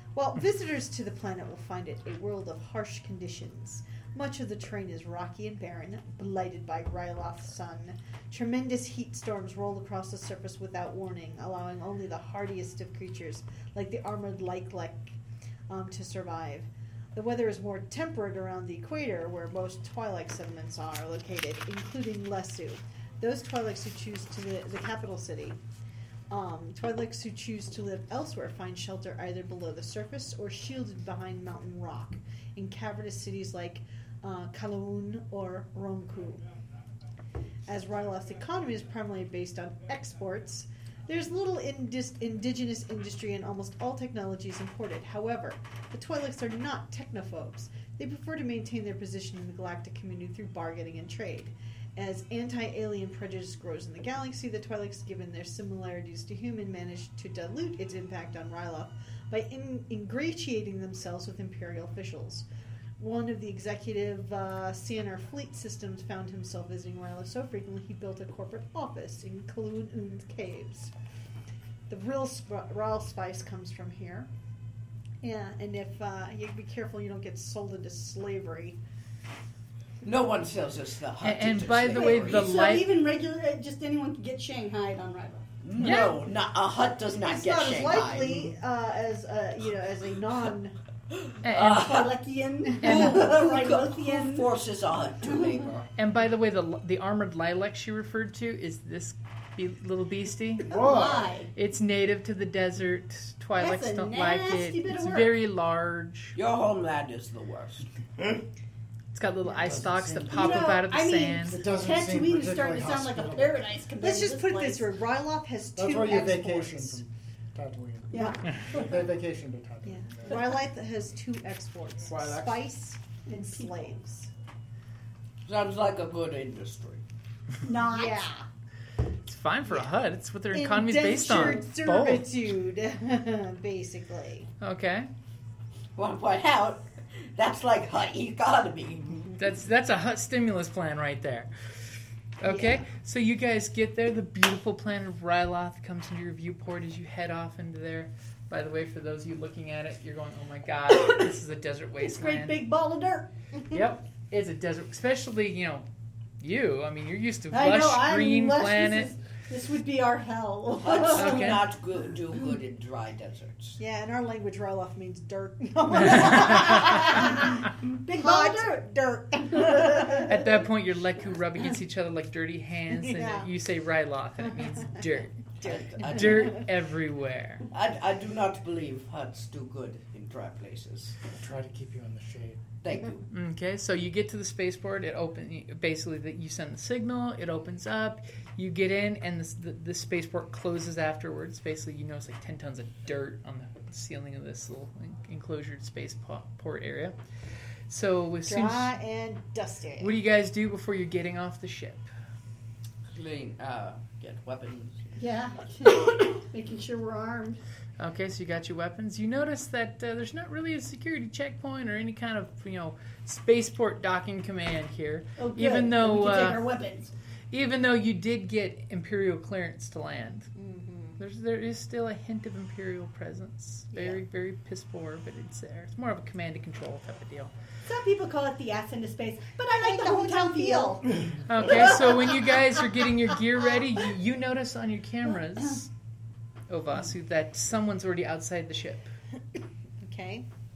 Well, visitors to the planet will find it a world of harsh conditions. Much of the terrain is rocky and barren, blighted by Ryloth's sun. Tremendous heat storms roll across the surface without warning, allowing only the hardiest of creatures, like the armored Lyklek, um, to survive. The weather is more temperate around the equator, where most Twilight settlements are located, including Lesu. Those Twilights who choose to the, the capital city. Um, Twi'leks who choose to live elsewhere find shelter either below the surface or shielded behind mountain rock in cavernous cities like uh, Kalaun or Ronku. As Ryloth's economy is primarily based on exports, there's little indis- indigenous industry and almost all technology is imported. However, the Twi'leks are not technophobes. They prefer to maintain their position in the galactic community through bargaining and trade. As anti-alien prejudice grows in the galaxy, the Twi'leks, given their similarities to human, manage to dilute its impact on Ryloth by in- ingratiating themselves with Imperial officials. One of the executive uh, CNR fleet systems found himself visiting Ryloth so frequently he built a corporate office in Kaloon Un's caves. The real sp- raw spice comes from here. Yeah, and if uh, you be careful, you don't get sold into slavery. No one sells us the hut. And- and into by the way, slavery. the so light- even regular, just anyone can get shanghaied on Rival. no, not, a hut does not It's get not as Shanghai. likely uh, as a, you know as a non. And, Twi'lekian, Who, who, co- who Rylothian. forces a hut to labor? and by the way, the the armored lilac she referred to is this be- little beastie. Why? It's native to the desert. That's Twi'leks a don't like it. nasty bit of It's work. very large. Your homeland is the worst. It's got little eye stalks that seem- pop You up know, out of the I mean, sand. It doesn't seem Tatooine is starting particularly to sound like a hospitable. paradise compared Let's to just put it place. this way: Ryloth has That's two where you vacation exports. from Tatooine. Yeah. They vacation to Yeah. Tatooine. Ryloth has two exports: Rylax. spice and slaves. Sounds like a good industry. Not. Yeah, It's fine for a hut. It's what their economy's based on. Indentured Both. servitude, basically. Okay, One point out, that's like hut economy. that's that's a hut stimulus plan right there. Okay, so you guys get there. The beautiful planet of Ryloth comes into your viewport as you head off into there. By the way, for those of you looking at it, you're going, "Oh my God, this is a desert This great wasteland." big ball of dirt. Yep, it's a desert, especially you know, you. I mean, you're used to I lush know, I'm green lush. This planet. is- This would be our hell. Huts Okay. do not good, do good in dry deserts. Yeah, in our language, Ryloth means dirt. Oh Big ball of dirt. Hot dirt. At that point, your leku rub against each other like dirty hands, and Yeah. you say Ryloth, and it means dirt. I, I, Dirt everywhere. I, I do not believe huts do good in dry places. Try to keep you in the shade. Thank you. Okay, so you get to the spaceport. It open basically that you send the signal. It opens up. You get in, and this, the, the spaceport closes afterwards. Basically, you notice like ten tons of dirt on the ceiling of this little en- enclosured spaceport area. So as soon Dry as, and dusty. what do you guys do before you're getting off the ship? Clean, uh, get weapons. Yeah. Making sure we're armed. Okay, so you got your weapons. You notice that uh, there's not really a security checkpoint or any kind of you know spaceport docking command here. Oh, good. Even though we can uh, take our weapons. even though you did get imperial clearance to land there's there is still a hint of imperial presence very very piss poor but it's there it's more of a command and control type of deal Some people call it the ass into space, but I like, the, hometown feel. okay so when you guys are getting your gear ready you, you notice on your cameras ovasu that someone's already outside the ship Okay.